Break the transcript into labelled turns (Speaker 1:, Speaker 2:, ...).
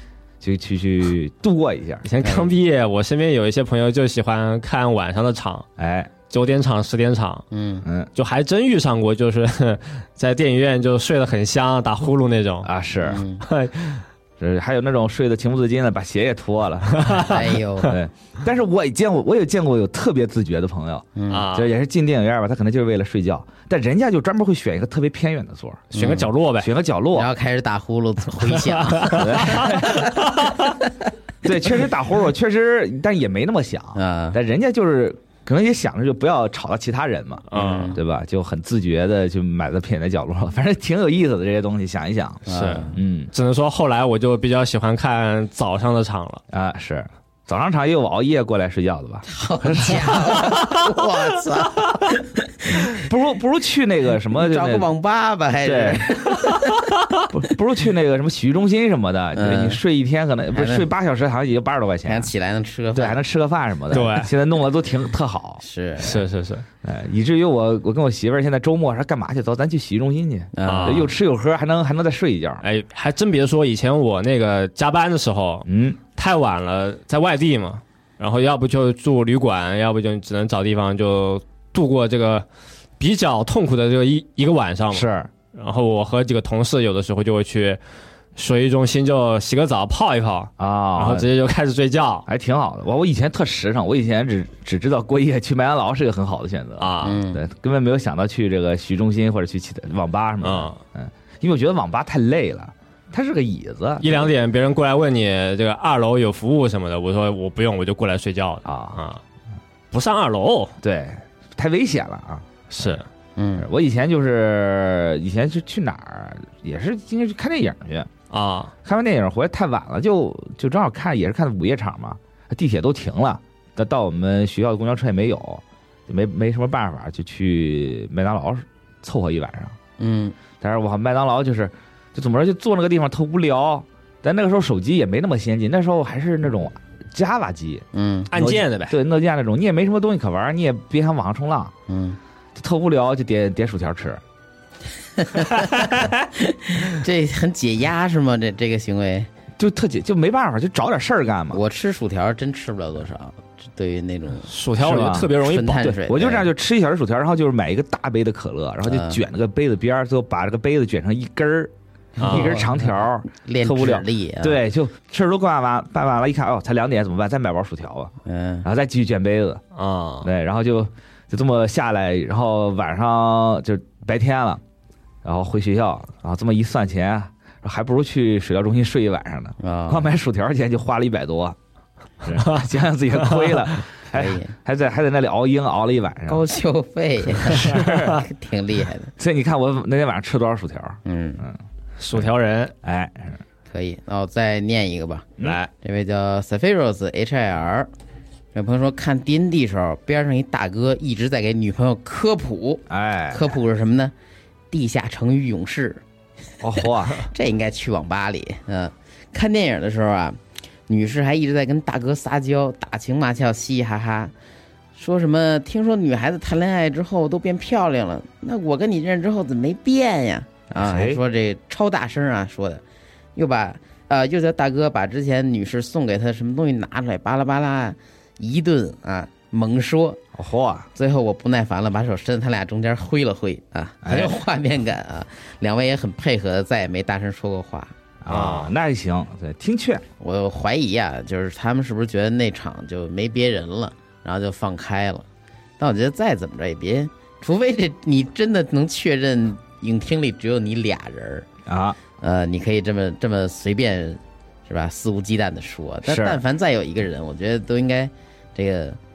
Speaker 1: 去去去度过一下
Speaker 2: 以。前刚毕业，我身边有一些朋友就喜欢看晚上的场，
Speaker 1: 哎，
Speaker 2: 九点场、十点场，
Speaker 3: 嗯
Speaker 1: 嗯
Speaker 2: 就还真遇上过，就是在电影院就睡得很香，打呼噜那种。
Speaker 1: 啊是，
Speaker 3: 嗯，
Speaker 1: 这还有那种睡得情不自禁的，把鞋也脱了。
Speaker 3: 哎呦，
Speaker 1: 对，但是我也见过，我也见过有特别自觉的朋友，
Speaker 3: 嗯
Speaker 2: 啊
Speaker 1: 就，也是进电影院吧，他可能就是为了睡觉，但人家就专门会选一个特别偏远的座儿，
Speaker 2: 选个角落呗。
Speaker 1: 选个角落
Speaker 3: 然，后开始打呼噜回 响，啊
Speaker 1: 对，确实打呼噜，确实，但也没那么响
Speaker 3: 啊
Speaker 1: 但人家就是可能也想着就不要吵到其他人嘛，
Speaker 2: 嗯，
Speaker 1: 对吧？就很自觉的就买在偏远的角落，反正挺有意思的这些东西，想一想，
Speaker 2: 是，
Speaker 1: 嗯
Speaker 2: 只能说后来我就比较喜欢看早上的场了。
Speaker 1: 啊是。早上场也有熬夜过来睡觉的吧？
Speaker 3: 好家 伙，我操，
Speaker 1: 不如不如去那个什么，就
Speaker 3: 找
Speaker 1: 那
Speaker 3: 个网吧吧，还
Speaker 1: 对
Speaker 3: 是，
Speaker 1: 不不如去那个什么洗浴中心什么的，
Speaker 3: 嗯
Speaker 1: 你睡一天可能
Speaker 3: 还
Speaker 1: 不
Speaker 3: 能
Speaker 1: 是睡八小时，好像也就八十多块
Speaker 3: 还
Speaker 1: 钱
Speaker 3: 想，起来能吃个
Speaker 1: 对，还
Speaker 3: 饭，
Speaker 1: 能吃个饭什么的。
Speaker 2: 对
Speaker 1: 现在弄得都挺特好，
Speaker 3: 是
Speaker 2: 是是是，
Speaker 1: 哎，以至于我我跟我媳妇儿现在周末说干嘛去？走，咱去洗浴中心去。
Speaker 3: 啊
Speaker 2: 啊，
Speaker 1: 又吃又喝，还能还能再睡一觉。
Speaker 2: 哎，还真别说，以前我那个加班的时候
Speaker 1: 嗯，
Speaker 2: 太晚了，在外地嘛，然后要不就住旅馆，要不就只能找地方就度过这个比较痛苦的这个一一个晚上嘛。
Speaker 1: 是
Speaker 2: 然后我和几个同事有的时候就会去水浴中心就洗个澡泡一泡，然
Speaker 1: 啊
Speaker 2: 后直，接就开始睡觉
Speaker 1: 还挺好的。我我以前特实诚，我以前只只知道过夜去麦当劳是个很好的选择，
Speaker 2: 啊。
Speaker 3: 嗯
Speaker 1: 对，根本没有想到去这个洗浴中心或者去其他网吧什么的，
Speaker 2: 嗯，
Speaker 1: 因为我觉得网吧太累了，它是个椅子
Speaker 2: 一两点别人过来问你这个二楼有服务什么的，我说我不用，我就过来睡觉了
Speaker 1: 啊，
Speaker 2: 啊，不上二楼
Speaker 1: 对，太危险了啊。
Speaker 2: 是
Speaker 3: 嗯
Speaker 1: 我以前就是以前是去哪儿也是今天去看电影去，
Speaker 2: 啊，
Speaker 1: 看完电影回来太晚了，就就正好看也是看的午夜场嘛，地铁都停了，到到我们学校的公交车也没有，就没没什么办法，就去麦当劳凑合一晚上。
Speaker 3: 嗯
Speaker 1: 但是我麦当劳就是就怎么说，就坐那个地方特无聊。但那个时候手机也没那么先进，那时候还是那种 Java 机，
Speaker 3: 嗯
Speaker 2: 按键的呗，
Speaker 1: 对诺基亚那种，你也没什么东西可玩，你也别想网上冲浪，
Speaker 3: 嗯，
Speaker 1: 就特无聊，就点点薯条吃。
Speaker 3: 这很解压是吗？这这个行为，
Speaker 1: 就特解就没办法，就找点事儿干嘛。
Speaker 3: 我吃薯条真吃不了多少，对于那种
Speaker 2: 薯条我觉
Speaker 1: 是
Speaker 2: 得
Speaker 1: 吧
Speaker 2: 特别容易
Speaker 3: 纯
Speaker 2: 饱。
Speaker 3: 碳
Speaker 1: 对
Speaker 3: 水，，
Speaker 1: 我就这样
Speaker 3: 对
Speaker 1: 就吃一小时薯条，然后就是买一个大杯的可乐，然后就
Speaker 3: 嗯
Speaker 1: 卷那个杯子边儿，最后把这个杯子卷成一根儿、
Speaker 2: 啊
Speaker 1: 一根长条儿，
Speaker 3: 练
Speaker 1: 特无
Speaker 3: 智
Speaker 1: 聊
Speaker 3: 力啊，，
Speaker 1: 对，就事儿都干完办完了，一看哦，才两点怎么办？再买包薯条吧，
Speaker 3: 嗯
Speaker 1: 然后再继续卷杯子，
Speaker 2: 啊，
Speaker 1: 对，然后就就这么下来，然后晚上就白天了，然后回学校，然后这么一算钱，还不如去水疗中心睡一晚上呢。光
Speaker 3: 啊，
Speaker 1: 买薯条钱就花了一百多，是想想自己亏了，
Speaker 3: 可
Speaker 1: 还
Speaker 3: 以
Speaker 1: 还在还在那里熬鹰熬了一晚上。
Speaker 3: 高 消费
Speaker 1: 啊
Speaker 3: 挺厉害的，
Speaker 1: 所以你看我那天晚上吃多少薯条？
Speaker 3: 嗯，
Speaker 2: 薯条人
Speaker 1: 哎，
Speaker 3: 可以。那我再念一个吧，
Speaker 2: 来，
Speaker 3: 这位叫 Sephiros HIR，这位朋友说看 D N D 时候，边上一大哥一直在给女朋友科普，
Speaker 1: 哎，
Speaker 3: 科普是什么呢？地下城与勇士，
Speaker 1: 哦嚯，
Speaker 3: 这应该去网吧里。嗯、看电影的时候啊，女士还一直在跟大哥撒娇，打情骂俏，嘻嘻哈哈，说什么听说女孩子谈恋爱之后都变漂亮了，那我跟你认识之后怎么没变呀？啊，
Speaker 1: 哎
Speaker 3: 还说这超大声啊说的，又把呃又叫大哥把之前女士送给他什么东西拿出来，巴拉巴拉一顿啊猛说。
Speaker 1: 哦嚯，
Speaker 3: 最后我不耐烦了，把手伸他俩中间挥了挥啊，很有画面感啊。两位也很配合，再也没大声说过话。
Speaker 1: 啊，那就行，对，听劝，
Speaker 3: 我怀疑啊，就是他们是不是觉得那场就没别人了，然后就放开了？但我觉得再怎么着也别，除非这你真的能确认影厅里只有你俩人儿，
Speaker 1: 啊，
Speaker 3: 呃，你可以这么这么随便，是吧？肆无忌惮的说，但
Speaker 1: 是
Speaker 3: 但凡再有一个人，我觉得都应该这个